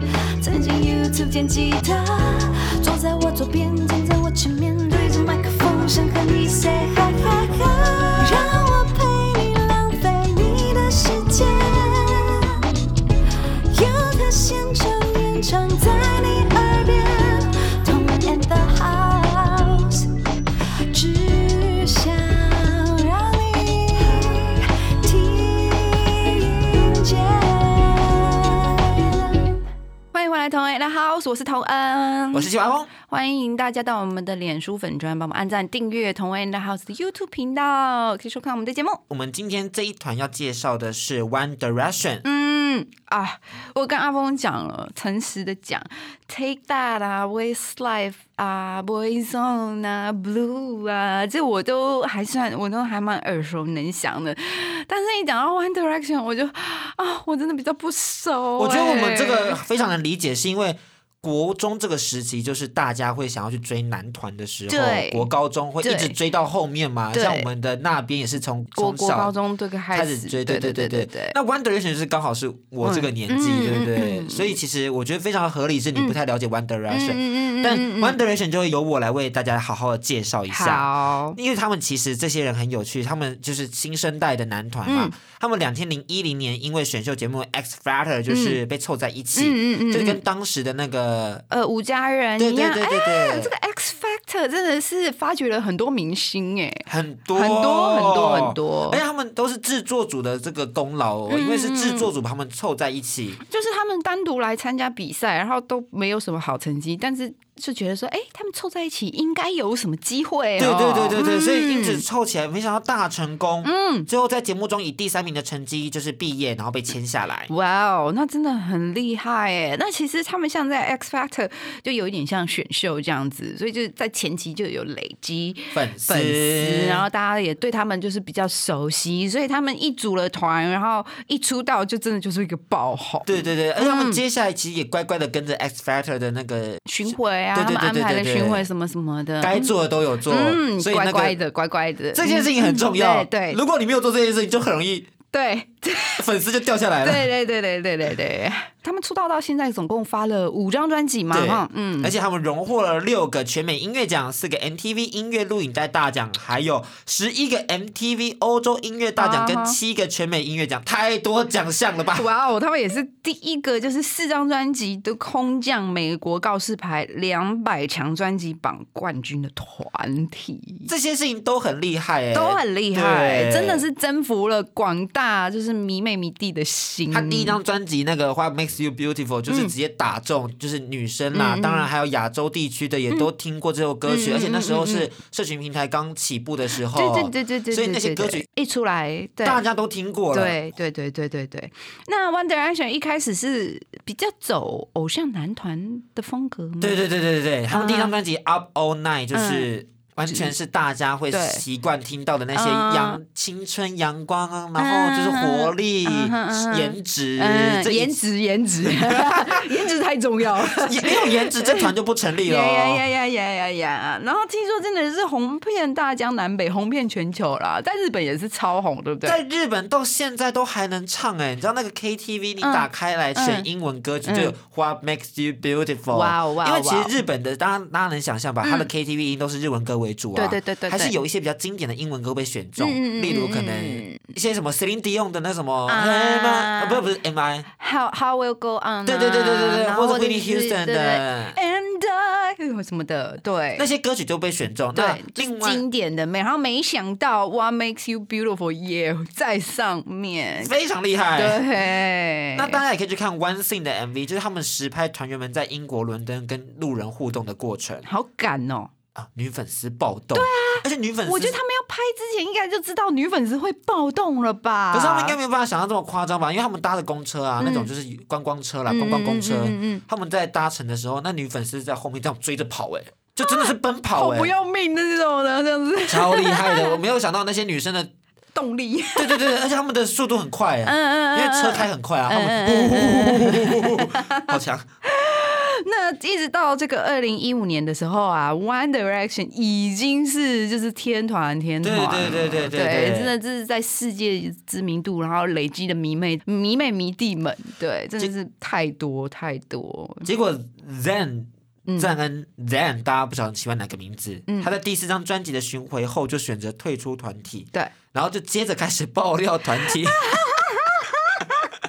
曾经 YouTube 见吉他，坐在我左边，站在我前面，对着麦克风，想和你 say hi hi hi，让我陪你浪费你的时间。有他现场演唱在你耳边，同安 and the house，只想让你听见。欢迎回来，同恩的 house，我是童恩，我是。小王，欢迎大家到我们的脸书粉专，帮我们按赞、订阅同恩的 house 的 YouTube 频道，可以收看我们的节目。我们今天这一团要介绍的是 One Direction，、嗯啊，我跟阿峰讲了，诚实的讲，Take That 啊，Westlife 啊，Boyzone 啊，Blue 啊，这我都还算，我都还蛮耳熟能详的。但是一讲到 One Direction，我就啊，我真的比较不熟、我觉得我们这哎个非常能理解，是因为。国中这个时期，就是大家会想要去追男团的时对候，国高中会一直对追到后面嘛。对像我们的那边也是从国从国小高中这个开开始追，对对对对对对对对。那 One Direction 是刚好是我这个年纪，嗯对不嗯对、嗯嗯所以其实我觉得非常合理，是你不太了解 One 嗯 Direction，、嗯嗯嗯，但嗯 One Direction 就会由我来为大家好好的介绍一下。好，因为他们其实这些人很有趣，他们就是新生代的男团嘛。嗯他们两千零一零年因为选秀节目 X Factor 就是被凑在一起，嗯嗯嗯，就是嗯跟当时的那个，呃吴家人对一对样，对对哎对，这个 X Factor 真的是发掘了很多明星哎、很多很多很多很多而且他们都是制作组的这个功劳哦，因为是制作组把他们凑在一起。就是他们单独来参加比赛，然后都没有什么好成绩，但是就觉得说，哎、他们凑在一起应该有什么机会、哦。对对对对对，嗯所以因此凑起来，没想到大成功。嗯，最后在节目中以第三名的成绩就是毕业，然后被签下来。哇哦，那真的很厉害哎！那其实他们像在 X Factor 就有一点像选秀这样子，所以就是在前期就有累积粉丝，粉丝，啊然后大家也对他们就是比较熟悉，所以他们一组了团，然后一出道就真的就是一个爆红。对对对，而且他们接下来其实也乖乖的跟着 X Factor 的那个巡回啊，对对对他们安排对了对对巡回什么什么的，该做的都有做，嗯，所以乖那个乖的，乖乖的，这件事情很重要。嗯对对如果你没有做这件事情，就很容易对对粉丝就掉下来了。对对对对对对，他们出道到现在总共发了五张专辑嘛，对哎哈，嗯而，且他们荣获了六个全美音乐奖、四个 MTV 音乐录影带大奖，还有十一个 MTV 欧洲音乐大奖啊哈跟七个全美音乐奖，太多奖项了吧？哇哦，他们也是第一个就是四张专辑都空降美国告示牌两百强专辑榜冠军的团体。这些事情都很厉害、欸，都很厉害，对真的是征服了广大就是迷妹迷弟的心。他第一张专辑那个《What Makes You Beautiful》就是嗯直接打中，就是女生啦，当然还有亚洲地区的也都听过这首歌嗯曲，嗯而且那时候是社群平台刚起步的时候，对对对对对，哦所以那些对对歌曲一出来，对大家都听过了。对对对对对对。那 One Direction 一开始是比较走偶像男团的风格吗？对对对对对对他们第一张专辑《Up All Night》就是。嗯完全是大家会对习惯听到的那些嗯阳青春阳光啊，然后就是活力嗯哼嗯、哼颜值嗯，，这一颜值颜值颜值太重 要了。也 没有颜值，这团就不成立 了呀呀哦。呀呀呀呀呀！然后听说真的是红遍大江南北，红遍全球啦，在日本也是超红，对不对？在日本到现在都还能唱哎、你知道那个 KTV 你打开来选英文歌曲嗯就有 What Makes You Beautiful，哇哦哇哦因为其哇哦嗯实日本的大家大家能想象吧，它的 KTV 音都是日文歌为主啊，对对对对对还是有一些比较经典的英文歌被选中，嗯嗯嗯例如可能嗯一些什么 Celine Dion 的那什么啊 Am I，呃不是不是 Am I， How How will go on？啊对对对对对对，然后或者或者 Whitney 是对 Houston 对的。 ，And I 嗯什么的，对那。些歌曲都被选中，那对，就是另外经典的美，然后没想到 What Makes You Beautiful 也 在上面，非常厉害。对，那大家也可以去看 One Thing 的 MV，就是他们实拍团员们在英国伦敦跟路人互动的过程好赶哦！啊，女粉丝暴动，对啊，而且女粉丝，我觉得他们要拍之前应该就知道女粉丝会暴动了吧？可是他们应该没有办法想象这么夸张吧？因为他们搭的公车啊，那种就是观光车啦，观光公车，嗯他们在搭乘的时候，那女粉丝在后面这样追着跑、哎，就真的是奔跑、好哎、不要命的这种的，这样子。超厉害的！我没有想到那些女生的动力，对对对对，而且他们的速度很快哎， 因嗯为车开很快啊，他们呼好强。那一直到这个二零一五年的时候啊，One Direction 已经是就是天团天团了，对对对对对对真的这是在世界知名度，然后累积的迷妹迷妹迷弟们，对，真的是太多太多。结果 Zen 嗯赞恩 Zen，大家不晓得喜欢哪个名字，他在第四张专辑的巡回后就选择退出团体，对，然后就接着开始爆料团体。